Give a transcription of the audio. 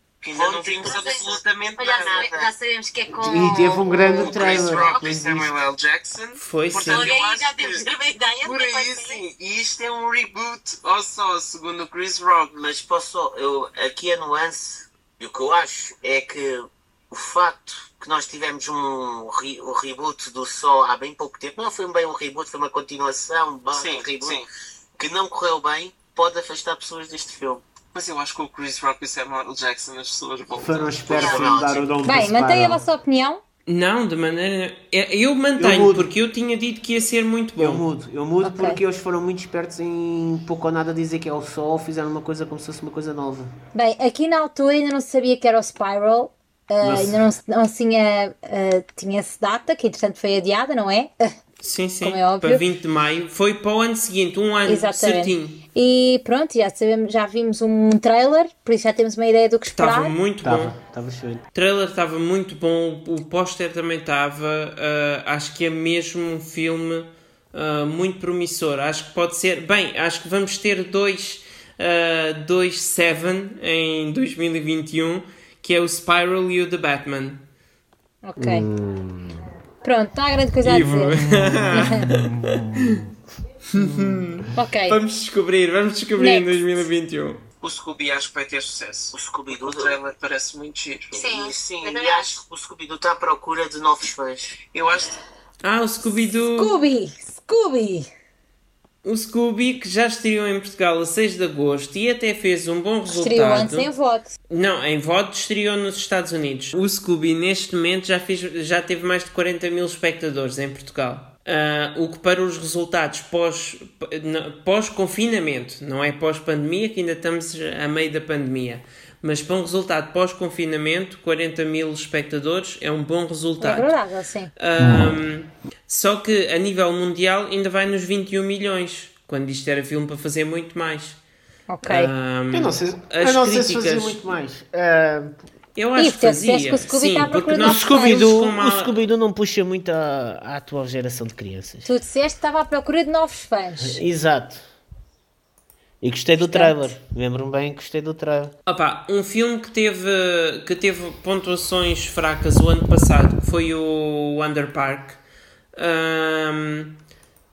que ainda não vimos absolutamente já, sabe- já nada. sabemos que é com E teve um grande O Chris trailer. Rock não e Samuel existe. L. Jackson. Foi, Portanto, sim. eu Olha aí, já acho temos que uma ideia. Por do que vai aí ser. sim, e isto é um reboot ou só, segundo o Chris Rock. Mas posso, eu, aqui é a nuance, e o que eu acho é que o facto que nós tivemos um, re- um reboot do Só há bem pouco tempo, não foi bem um reboot, foi uma continuação, barra Sim, reboot, sim. que não correu bem, pode afastar pessoas deste filme. Mas eu acho que o Chris Rock e o Samuel L. Jackson as pessoas voltam. Foram espertos Não, em não, dar sim. o nome Bem, do mantenha a Spiral. vossa opinião. Não, de maneira. é- Eu mantenho, Eu mudo. porque eu tinha dito que ia ser muito Eu bom. mudo, eu mudo Ok. porque eles foram muito espertos em pouco ou nada dizer que é o sol, fizeram uma coisa como se fosse uma coisa nova. Bem, aqui na altura ainda não se sabia que era o Spiral, ah, Nossa. ainda não, se- não se tinha, ah, tinha-se data, que entretanto foi adiada, não é? Sim, sim. Como é óbvio. Para 20 de maio. Foi para o ano seguinte, um ano Exatamente. certinho. E pronto, já sabemos, já vimos um trailer, por isso já temos uma ideia do que esperar. Estava muito Estava, bom. estava cheio. O trailer estava muito bom, o póster também estava. ah, acho que é mesmo um filme ah, muito promissor. Acho que pode ser. Bem, acho que vamos ter dois, ah, dois Seven em 2021, que é o Spiral e o The Batman. Ok. Pronto, não há grande coisa a Ivo. dizer. Ok. Vamos descobrir, vamos descobrir em Next. 2021. O Scooby acho que vai ter sucesso. O Scooby-Doo. O trailer parece muito giro. Sim, E é sim, eu também e acho que o Scooby-Doo está à procura de novos fãs. Eu acho que Ah, o Scooby-Doo. Scooby! Scooby! O Scooby que já estreou em Portugal a 6 de agosto e até fez um bom resultado. Estreou antes em voto. Não, em voto estreou nos Estados Unidos. O Scooby neste momento já, fez, já teve mais de 40 mil espectadores em Portugal. Ah, o que para os resultados pós- p- na- pós-confinamento, não é pós-pandemia, que ainda estamos a meio da pandemia, mas para um resultado pós-confinamento, 40 mil espectadores é um bom É resultado. verdade, sim. Ah, Ahm, só que a nível mundial ainda vai nos 21 milhões, quando isto era filme para fazer muito mais. Ok. Ahm, Eu não sei, eu as não sei se críticas- fazia muito mais. Ah, Eu acho Isso, que se dissesse fazia. que o Scooby Sim, estava à porque procura o nós de Scooby-Doo filmes com uma- o Scooby-Doo não puxa muito à, à atual geração de crianças. Tu disseste que estava à procura de novos fãs. Exato. E gostei do Portanto. trailer. Lembro-me bem que gostei do trailer. Opa, um filme que teve, que teve pontuações fracas o ano passado, que foi o Wonder Park,